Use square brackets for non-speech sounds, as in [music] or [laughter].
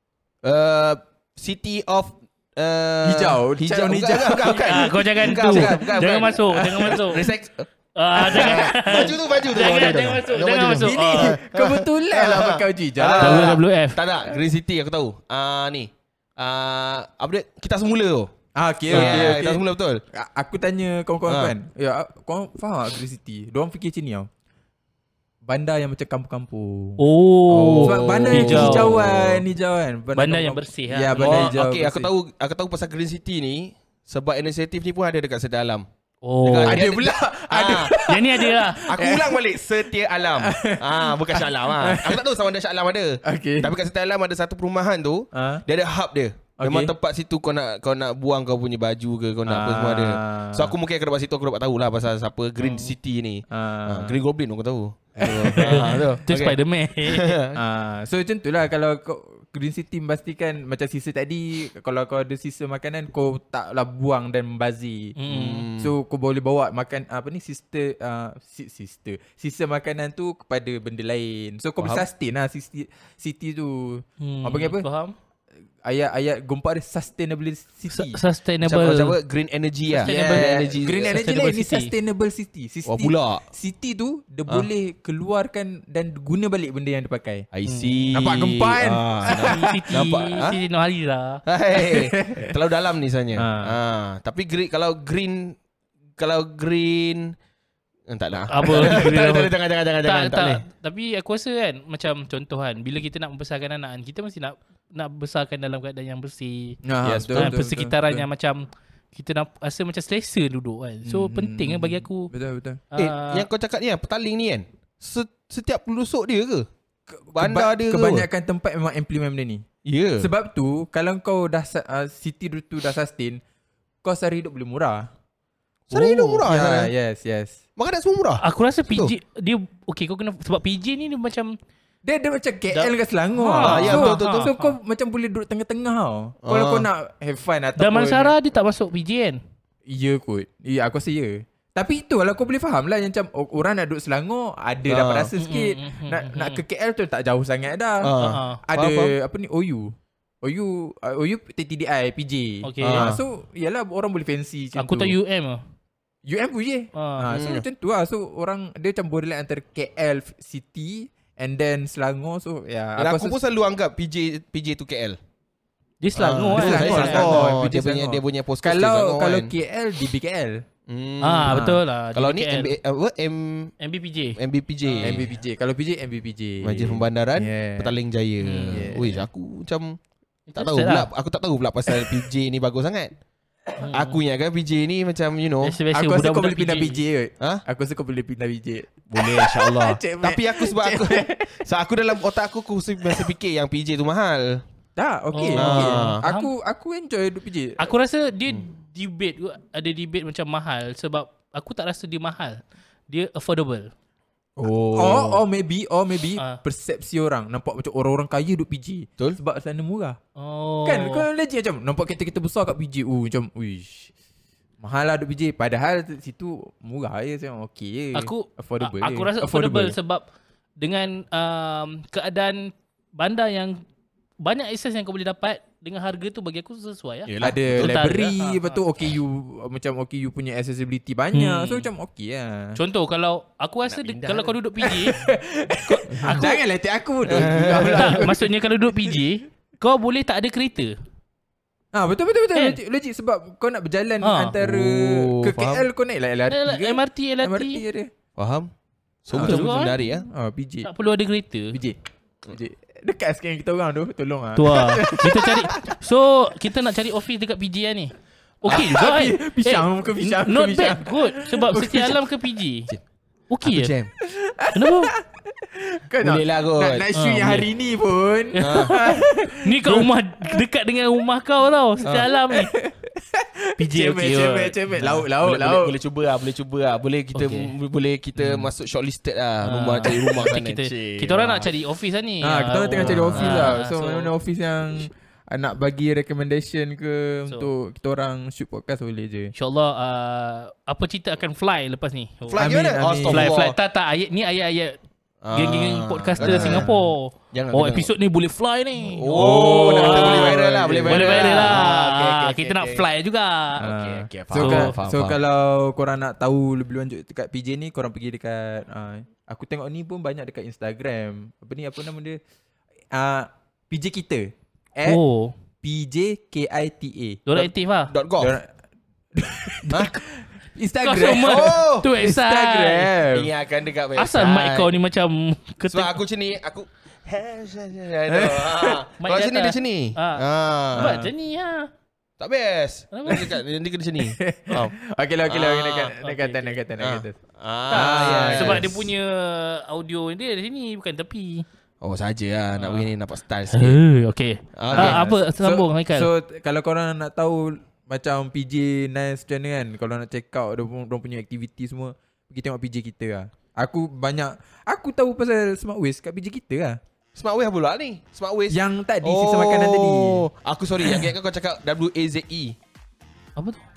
Uh, City of uh, Hijau. Hijau Bukan, Cakap orang hijau. bukan, bukan. Ah, kau jangan Bukan, tu. bukan, bukan, Jangan bukan. masuk, jangan masuk. Recyc- Ah, jangan. Eh, Baju tu baju tu Jangan, jangan masuk, jangan masuk. Ini Ah. [laughs] kebetulan lah pakai uji Ah. jalan. WWF. Tak tak Green City aku tahu Ah ni Ah apa dia Kita semula tu Ah, okay, Ya, okay, Kita okay. semula betul A- Aku tanya kawan-kawan Ha. ha. kan. Ya, a- kau faham tak Green City? Diorang fikir macam ni tau. Bandar yang macam kampung-kampung. Oh. Sebab bandar yang Hijau. hijauan, hijauan. Bandar yang kampung-kampung. bersih lah. Ya, bandar Oh, hijau. okay, aku bersih. tahu aku tahu pasal Green City ni sebab inisiatif ni pun ada dekat Setia Alam. Ah, Oh. Dekat- Ada pula. Ada. Yang ni ada lah. Aku ulang balik Setia Alam. ah, bukan Shah Alam ah. Aku tak tahu sama ada Shah Alam ada. Okay. Tapi kat Setia Alam ada satu perumahan tu, Ah. dia ada hub dia. Memang tempat situ kau nak kau nak buang kau punya baju ke kau nak apa semua ada. So aku mungkin akan dapat situ aku dapat tahulah pasal siapa Green City ni. Ah, Ah. Green Goblin pun kau tahu. Ah, tu. Tu Okay. Spiderman Ah, so macam tu lah kalau kau Green City memastikan macam sisa tadi kalau kau ada sisa makanan kau taklah buang dan membazir. Mm. So kau boleh bawa makan ah, apa ni sister uh, sister sisa makanan tu kepada benda lain. So kau boleh sustain lah city, city tu. Hmm, Hmm, apa panggil apa? Faham Ayat-ayat gempak dia sustainable city. Su- Siapa, Sustainable siapa Green Energy lah. Sustainable Yeah. energy. Green energy Sustainable lain ni city. sustainable city. city. Wah, pula. City tu dia boleh keluarkan dan guna balik benda yang dia pakai. I see. Nampak gempa kan? Ah, Siti Nampak, ha? Siti Nohari lah Hai. Terlalu dalam ni sebenarnya. Ha. Ha. tapi green kalau green kalau green eh, tak nak. [laughs] Apa? tak ada, tak ada, jangan jangan jangan jangan tak, tak, tak, boleh. Tapi aku rasa kan Macam contoh kan Bila kita nak membesarkan anak kan Kita mesti nak Nak besarkan dalam keadaan yang bersih Ah, Yes, Dalam persekitaran yang macam Kita nak rasa macam selesa duduk kan So Hmm. penting kan bagi aku Betul betul. Eh, ah, yang kau cakap ni kan, petaling ni kan. Se- setiap pelusuk dia ke? Bandar Keba- dia ke? kebanyakan tempat memang implement benda ni. Ya. Yeah. Sebab tu kalau kau dah sa- uh, city tu- tu dah sustain, kos hari hidup boleh murah. Sara hidup murah. Ya, Yeah, yeah. yes, yes. Makanan semua murah. Aku rasa Betul. PJ Dia Okay kau kena Sebab PJ ni dia macam Dia dia macam KL ke Selangor. Ha, ya, so, betul, betul, so, betul. kau macam boleh duduk tengah-tengah tau. Kalau Ah. kau nak have fun ataupun Damansara dia tak masuk PJ kan Ya kot. Ya, aku rasa ya. Tapi itu kalau kau boleh faham lah yang macam oh, orang nak duduk Selangor ada Ah. dapat rasa sikit. Nak nak ke KL tu tak jauh sangat dah. Ah. Ah. Ada Faham, faham. apa ni OU. OU uh, OU TTDI PJ. Okay. Ah, so yalah orang boleh fancy macam Aku tu. tak UM lah UM pun je. Ah. Ah, so macam tu lah. So orang dia macam borderline antara KL city and then Selangor. So ya Dan aku, pun selalu anggap PJ PJ tu KL. Dia Selangor kan Ah, dia Saya Selangor, Selangor. Selangor. PJ Dia punya Selangor. dia punya postcode kalau Selangor kalau kan. KL di BKL. Hmm. Ah betul lah dia Kalau ni KL. MB, apa M MBPJ MBPJ. MBPJ. Kalau PJ MBPJ. Majlis Eh. Pembandaran Yeah. Hmm, Petaling Jaya. Yeah. Wish aku macam tak tahu Interested pula lah. aku tak tahu pula pasal PJ ni bagus sangat. Hmm. Aku ingatkan PJ ni macam you know. Biasa-biasa Aku rasa kau budak-budak boleh pindah PJ kot. Ha? Aku rasa kau boleh pindah PJ. Boleh insyaAllah [laughs] Cik Mat. Tapi aku sebab aku so Aku dalam otak aku Aku masih fikir yang PJ tu mahal Tak, okey. Oh. okay. Ah. Aku aku enjoy duduk PJ. Aku rasa dia hmm. debate kot. ada debate macam mahal sebab aku tak rasa dia mahal. Dia affordable. Oh, Or, or maybe or maybe Ah. persepsi orang nampak macam orang-orang kaya duduk PJ. Betul. Sebab sana murah. Oh. Kan kau legit macam nampak kereta-kereta besar kat PJ. Oh macam uish. Mahal lah duduk PJ padahal tu- situ murah je macam okey je. aku affordable. affordable. Aku Eh, je. rasa affordable, affordable sebab dengan um, keadaan bandar yang banyak access yang kau boleh dapat dengan harga tu bagi aku sesuai lah. Yeah. Yelah, ada betul. library Ah, Hmm. ah. lepas tu okay you macam okay you punya accessibility banyak. So macam okey lah. Contoh kalau aku rasa de- kalau kau duduk PJ Aku, Ah, Jangan letak aku bodoh. [laughs] tak, maksudnya kalau duduk PJ kau boleh tak ada kereta. Ah betul betul betul Kan? legit, legit sebab kau nak berjalan Ah. antara Oh, ke faham. KL kau naik lah LRT Eh, ke? MRT, LRT. MRT ada. Faham? So Ah, macam betul macam kan? dari ya. Ah PJ. Tak perlu ada kereta. PJ. Hmm. PJ. Dekat sikit dengan kita orang tu tolong ah. Tu lah Kita cari So Kita nak cari office dekat PJ lah ni Okay juga kan Pisang, bukan pisang, bukan Not pisang. bad Good Sebab Siti Alam ke PJ Okay Aku je jam. Kenapa Kau Boleh lah kot. Nak, nak shoot Ah, boleh. yang Ah, hari ni [laughs] pun. Ni kat rumah Dekat dengan rumah kau tau Siti Ah. Alam ni PJ okay Cemek, kot. Ah, cemek, lauk, lauk, Boleh, boleh, lauk. boleh cuba lah, boleh cuba lah. Boleh kita Okey. okay. boleh kita hmm. masuk shortlisted lah rumah Ah. cari rumah Ah. sana. kita, Cik. kita orang nak cari office lah ni Ah, kita orang tengah cari office Ah, lah. So, mana-mana office yang ah, nak bagi recommendation ke So. untuk kita orang shoot podcast boleh je. InsyaAllah uh, Apa cerita akan fly lepas ni Oh. fly Amin, gimana? amin. Oh, Fly astagfirullah. fly Tak tak ayat, Ni ayat-ayat Ah, Geng-geng podcaster jangan. Singapore Jangan Oh kena. episod ni boleh fly ni Oh, dah kata boleh viral lah, boleh Boleh viral lah. viral lah. Ah, okay, okay, Kita okay, nak okay. fly juga. Okay, okay, Ah. so, faham, ka- faham, so faham. kalau korang nak tahu lebih lanjut dekat PJ ni, korang pergi dekat ah, aku tengok ni pun banyak dekat Instagram. Apa ni apa nama dia? Ah, PJ kita. At oh. Oh, PJ KITA. diorang aktif lah. Dot gov. Diorang- Ha? Instagram. Customer Oh, tu website. Instagram. Ingatkan dekat website. Asal mic kau ni macam Sebab ketik. aku macam ni, aku Ah. Mic Kalau sini datang. dia sini. Ah. Sebab Ah. macam ni lah. Tak best. Kenapa? Dia cakap nanti kena sini. Faham? Okey lah, okey lah. Ah, Nak kata, nak okey, kata, okey. nak kata, nak Ah. kata. Ah, Ah, yes. Sebab dia punya audio dia dari sini bukan tepi. Oh saja lah nak begini nampak style sikit. Eh, okay. Okay. Ah, apa sambung so, Haikal? So t- kalau korang nak tahu macam PJ Nice macam mana kan Kalau nak check out dia pun- Diorang punya aktiviti semua Pergi tengok PJ kita lah Aku banyak Aku tahu pasal Smart Waste kat PJ kita lah Smart Way pula ni. Smart Way. Yang tadi oh. siksa makanan tadi Aku sorry. Yang kan kau cakap W A Z E. apa tu?